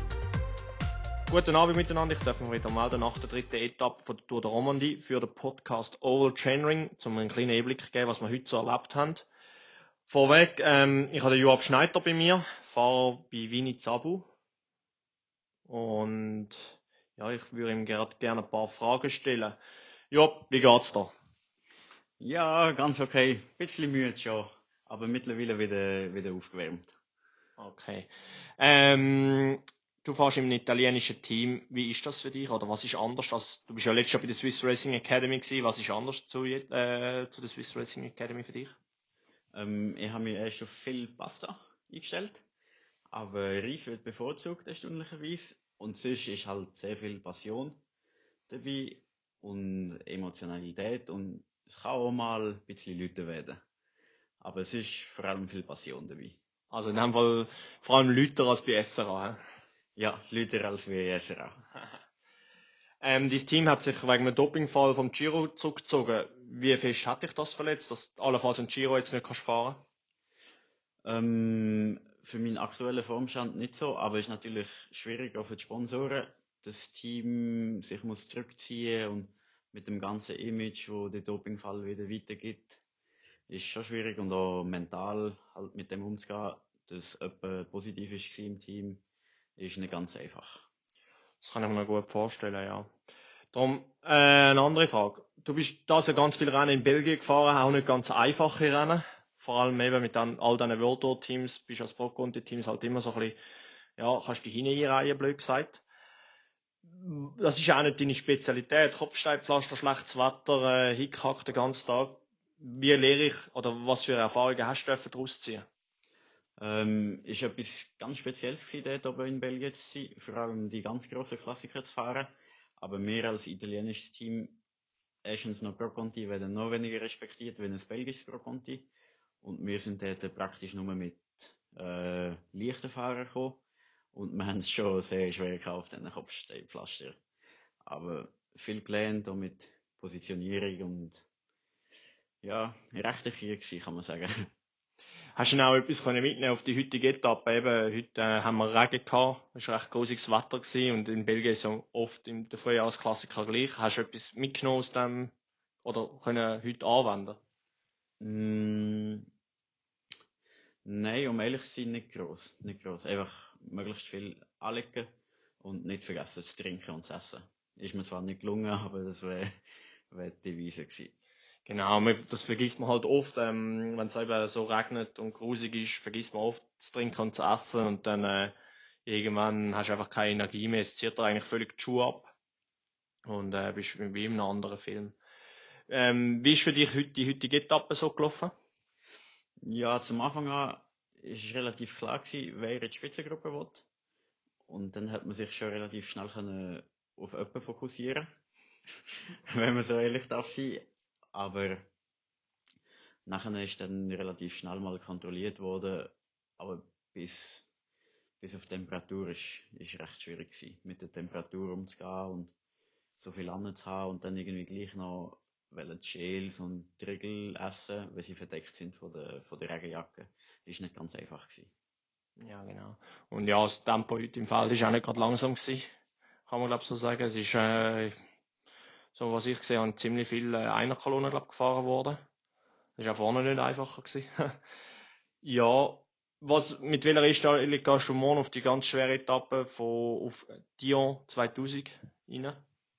Guten Abend miteinander. Ich darf mich wieder melden nach der dritten Etappe von der Tour de Romandie für den Podcast Oval Chainring, um einen kleinen Einblick zu geben, was wir heute so erlebt haben. Vorweg, ähm, ich habe den Joab Schneider bei mir, Fahrer bei Vini Zabu. Und ja, ich würde ihm gerne ein paar Fragen stellen. Joab, wie geht's da? Ja, ganz okay. Bisschen müde schon, aber mittlerweile wieder, wieder aufgewärmt. Okay. Ähm, du fährst im italienischen Team. Wie ist das für dich? Oder was ist anders? Als, du bist ja letztes Jahr bei der Swiss Racing Academy gewesen. Was ist anders zu, äh, zu der Swiss Racing Academy für dich? Ähm, ich habe mir erst auf viel Pasta eingestellt, aber Reis wird bevorzugt erstaunlicherweise und sonst ist halt sehr viel Passion dabei und Emotionalität und es kann auch mal ein bisschen Leute werden. Aber es ist vor allem viel Passion dabei. Also in dem Fall vor allem Leute als bei SRA. Ja, Leute als bei SRA. ähm, dein Team hat sich wegen einem Dopingfall vom Giro zurückgezogen. Wie fest hat dich das verletzt, dass du allenfalls ein Giro jetzt nicht kannst fahren ähm, Für meinen aktuellen Formstand nicht so, aber es ist natürlich schwierig auch für die Sponsoren, das Team sich muss zurückziehen und mit dem ganzen Image, wo der Dopingfall wieder weitergibt, ist schon schwierig und auch mental halt mit dem umzugehen, dass jemand positiv ist im Team, ist nicht ganz einfach. Das kann ich mir gut vorstellen, ja. Darum, äh, eine andere Frage. Du bist da so ganz viele Rennen in Belgien gefahren, auch nicht ganz einfache Rennen. Vor allem eben mit dann, all deinen World Tour Teams, bist als Pro Conti Teams halt immer so ein bisschen, ja, kannst du dich hineinreihen, blöd gesagt. Das ist auch nicht deine Spezialität. Kopfsteinpflaster, schlechtes Wetter, äh, Hickhack den ganzen Tag. Wie lehre ich, oder was für Erfahrungen hast du daraus ziehen? Ähm, ist etwas ganz Spezielles gewesen, dort oben in Belgien zu sein, vor allem die ganz grossen Klassiker zu fahren. Aber wir als italienisches Team, erstens noch Pro Conti, werden noch weniger respektiert, wenn es belgisches Pro Conti. Und wir sind dort praktisch nur mit, äh, leichten Fahrern gekommen. Und wir haben es schon sehr schwer gehabt, diesen Kopfsteinpflaster. Aber viel gelernt, auch mit Positionierung und, ja, recht gewesen, kann man sagen. Hast du denn auch etwas mitnehmen auf die heutige Etappe? Eben, heute äh, haben wir Regen gehabt, es war recht großes Wetter gewesen und in Belgien ist ja oft im der Frühjahrsklassiker gleich. Hast du etwas mitgenommen aus dem oder können heute anwenden? Mm, nein, um ehrlich zu sein, nicht gross. Nicht gross. Einfach möglichst viel anlegen und nicht vergessen zu trinken und zu essen. Ist mir zwar nicht gelungen, aber das wäre wär die Weise gewesen. Genau, das vergisst man halt oft, ähm, wenn es eben so regnet und grusig ist, vergisst man oft zu trinken und zu essen und dann äh, irgendwann hast du einfach keine Energie mehr, es zieht dir eigentlich völlig die Schuhe ab und äh, bist wie in einem anderen Film. Ähm, wie ist für dich heute, die heutige Etappe so gelaufen? Ja, zum Anfang an es relativ klar gewesen, wer in die Spitzengruppe will. Und dann hat man sich schon relativ schnell können auf jemanden fokussieren wenn man so ehrlich darf sein. Aber nachher ist dann relativ schnell mal kontrolliert worden, aber bis, bis auf Temperatur ist, ist recht schwierig gewesen, mit der Temperatur umzugehen und so viel zu haben und dann irgendwie gleich noch wollen Gels und Triggel essen, weil sie verdeckt sind von der, von der Regenjacke. Ist nicht ganz einfach gewesen. Ja, genau. Und ja, das Tempo heute im Feld ist auch nicht gerade langsam gewesen. Kann man, glaube so sagen. Es ist, äh, so was ich gesehen habe, ziemlich viel äh, Einerkolonne, glaub, gefahren worden. Das ist auch vorne nicht einfacher gewesen. ja, was, mit welcher Einstellung gehst du morgen auf die ganz schwere Etappe von, auf Dion 2000 rein?